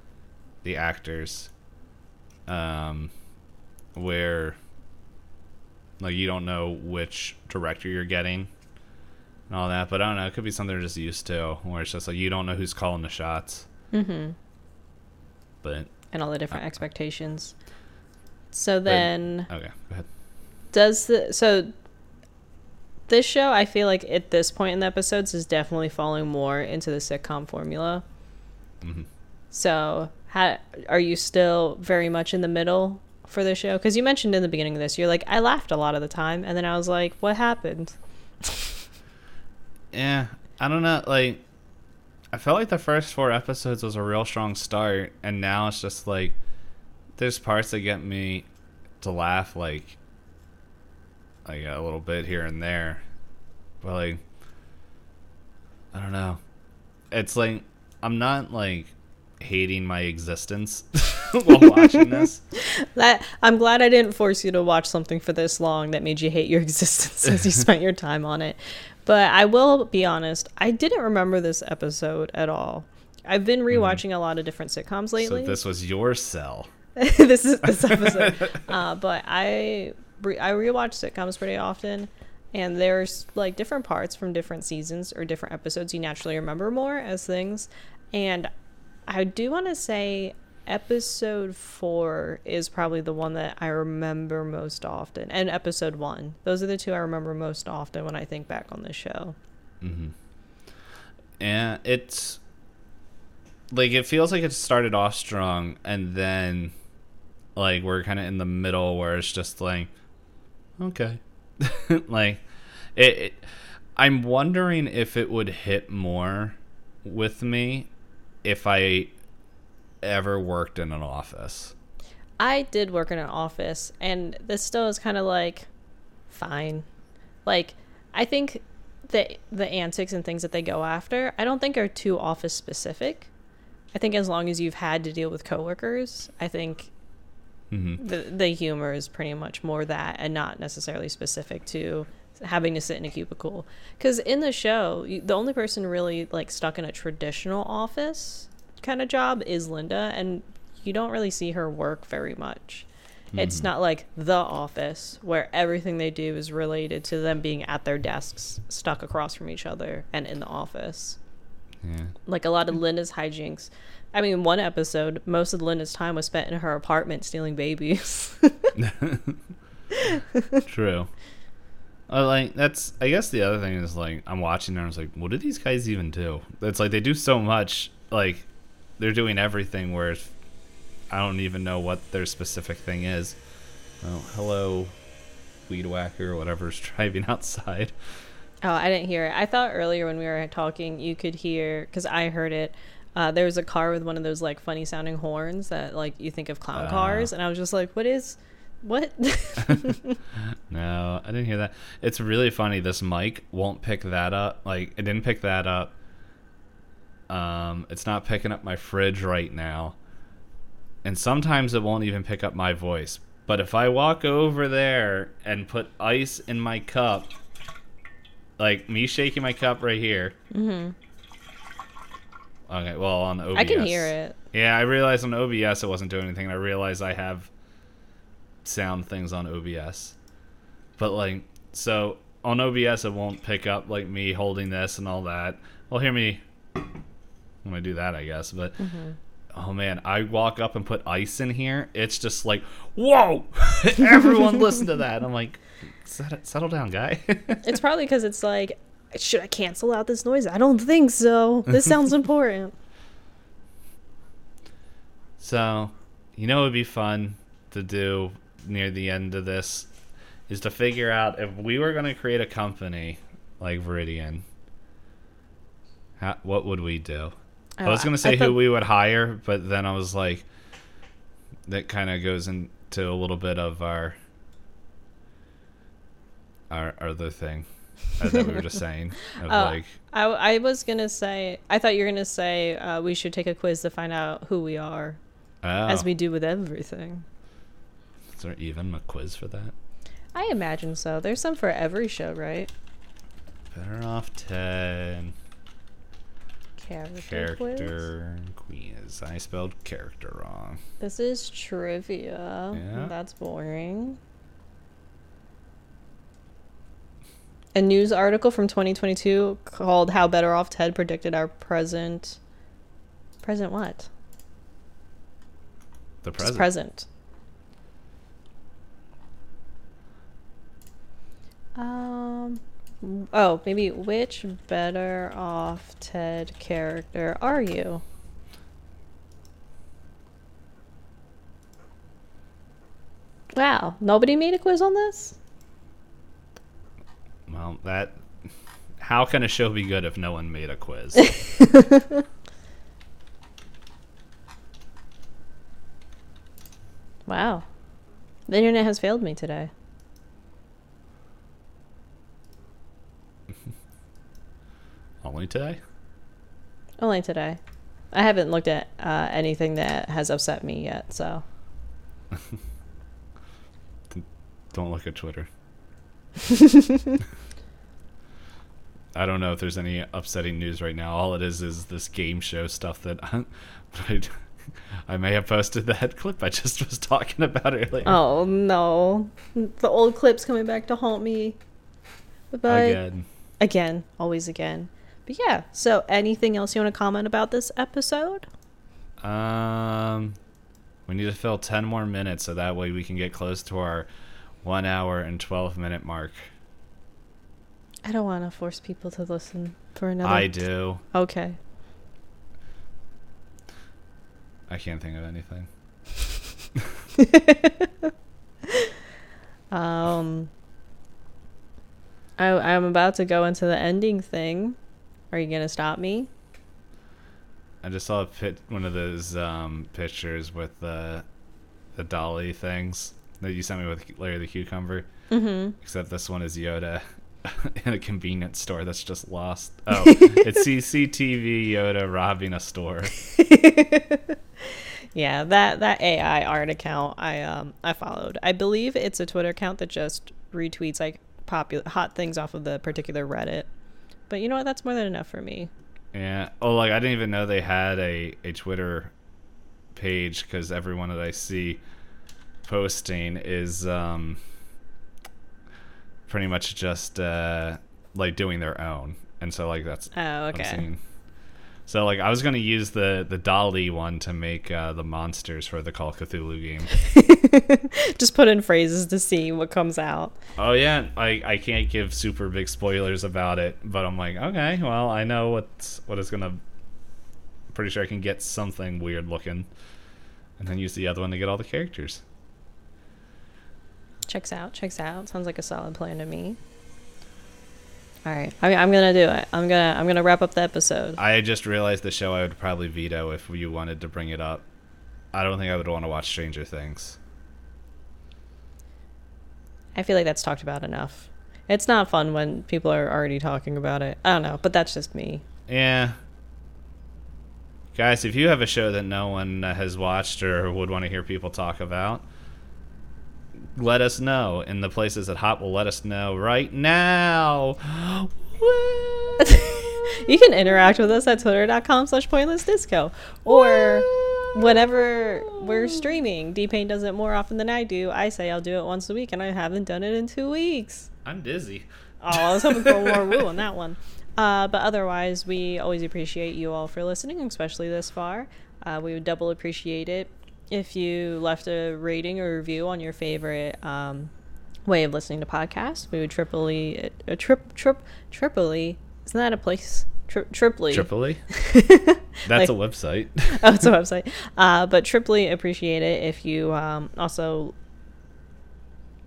the actors, um, where like you don't know which director you're getting and all that. But I don't know. It could be something they're just used to, where it's just like you don't know who's calling the shots. Mm-hmm. But And all the different expectations. So then, okay, go ahead. does the so this show? I feel like at this point in the episodes is definitely falling more into the sitcom formula. hmm So, how, are you still very much in the middle for the show? Because you mentioned in the beginning of this, you're like, I laughed a lot of the time, and then I was like, what happened? Yeah, I don't know. Like, I felt like the first four episodes was a real strong start, and now it's just like there's parts that get me to laugh, like like a little bit here and there, but like I don't know. It's like I'm not like hating my existence while watching this. That I'm glad I didn't force you to watch something for this long that made you hate your existence as you spent your time on it. But I will be honest, I didn't remember this episode at all. I've been rewatching a lot of different sitcoms lately. So this was your cell. this is this episode. uh, but I re- I rewatch sitcoms pretty often, and there's like different parts from different seasons or different episodes you naturally remember more as things. And I do want to say episode four is probably the one that I remember most often, and episode one. Those are the two I remember most often when I think back on this show. Mm-hmm. And it's like it feels like it started off strong, and then like we're kind of in the middle where it's just like, okay, like it, it. I'm wondering if it would hit more with me if I ever worked in an office. I did work in an office, and this still is kind of like fine. Like, I think the the antics and things that they go after, I don't think are too office specific. I think as long as you've had to deal with coworkers, I think Mm-hmm. the the humor is pretty much more that and not necessarily specific to having to sit in a cubicle. Because in the show, you, the only person really like stuck in a traditional office kind of job is Linda, and you don't really see her work very much. It's mm-hmm. not like the office where everything they do is related to them being at their desks, stuck across from each other, and in the office Yeah. like a lot of Linda's hijinks. I mean, one episode, most of Linda's time was spent in her apartment stealing babies. True. Uh, like that's I guess the other thing is like I'm watching and I was like, what do these guys even do? It's like they do so much, like they're doing everything where it's- I don't even know what their specific thing is. Oh, hello, weed whacker or whatever's driving outside. Oh, I didn't hear it. I thought earlier when we were talking, you could hear because I heard it. Uh, there was a car with one of those like funny sounding horns that like you think of clown Ah. cars, and I was just like, "What is, what?" No, I didn't hear that. It's really funny. This mic won't pick that up. Like it didn't pick that up. Um, it's not picking up my fridge right now. And sometimes it won't even pick up my voice. But if I walk over there and put ice in my cup, like me shaking my cup right here. Mm-hmm. Okay, well on OBS. I can hear it. Yeah, I realized on OBS it wasn't doing anything. And I realized I have sound things on OBS. But like, so on OBS it won't pick up like me holding this and all that. Well, hear me when I do that, I guess. But mm-hmm. oh man, I walk up and put ice in here. It's just like, whoa! Everyone listen to that. I'm like, settle, settle down, guy. It's probably because it's like, should I cancel out this noise? I don't think so. This sounds important. So, you know, it would be fun to do near the end of this is to figure out if we were going to create a company like Veridian, how, what would we do? I was Oh, going to say thought- who we would hire, but then I was like, that kind of goes into a little bit of our our other thing that we were just saying Oh, like I, I was gonna say. I thought you were gonna say uh, we should take a quiz to find out who we are, oh, as we do with everything. Is there even a quiz for that? I imagine so. There's some for every show, right? Better Off Ted. Character, quiz. character quiz. I spelled character wrong. This is trivia. Yeah. That's boring. A news article from 2022 called "How Better Off Ted Predicted Our Present." Present what? The Just present. Um. Oh, maybe which better off Ted character are you? Wow, nobody made a quiz on this? well, that. How can a show be good if no one made a quiz? Wow. The internet has failed me today. Only today. Only today. I haven't looked at uh, anything that has upset me yet, so. Don't look at Twitter. I don't know if there's any upsetting news right now. All it is is this game show stuff that I, I may have posted that clip I just was talking about earlier. Oh no. The old clip's coming back to haunt me. But Again. again, always again. But yeah, so anything else you want to comment about this episode? Um, we need to fill ten more minutes so that way we can get close to our one hour and twelve minute mark. I don't want to force people to listen for another. I do. Okay. I can't think of anything. Um, I, I'm about to go into the ending thing. Are you gonna stop me? I just saw a pit, one of those um, pictures with the the DALL-E things that you sent me with Larry the Cucumber. Mm-hmm. Except this one is Yoda in a convenience store that's just lost. Oh, it's CCTV Yoda robbing a store. Yeah, that that AI art account I um I followed. I believe it's a Twitter account that just retweets like popular hot things off of the particular Reddit. But you know what? That's more than enough for me. Yeah. Oh, like I didn't even know they had a a Twitter page because everyone that I see posting is um pretty much just uh like doing their own, and so like that's Oh, okay. So like I was gonna use the the DALL-E one to make uh, the monsters for the Call of Cthulhu game. Just put in phrases to see what comes out. Oh yeah, I I can't give super big spoilers about it, but I'm like, okay, well I know what's what is gonna. Pretty sure I can get something weird looking, and then use the other one to get all the characters. Checks out, checks out. Sounds like a solid plan to me. All right, I mean, I'm gonna do it. I'm gonna I'm gonna wrap up the episode. I just realized the show I would probably veto if you wanted to bring it up. I don't think I would want to watch Stranger Things. I feel like that's talked about enough. It's not fun when people are already talking about it. I don't know, but that's just me. Yeah. Guys, if you have a show that no one has watched or would want to hear people talk about, let us know in the places that Hot will let us know right now. you can interact with us at twitter.com slash pointless disco or whenever we're streaming. D-pain does it more often than i do. I say i'll do it once a week and i haven't done it in two weeks. I'm dizzy. oh i was hoping for more woo on that one. Uh, but otherwise we always appreciate you all for listening especially this far. Uh, we would double appreciate it if you left a rating or review on your favorite um, way of listening to podcasts we would triply a trip trip triply isn't that a place Tri- triply? Like- That's a website. oh, it's a website. Uh, but triply appreciate it if you um, also.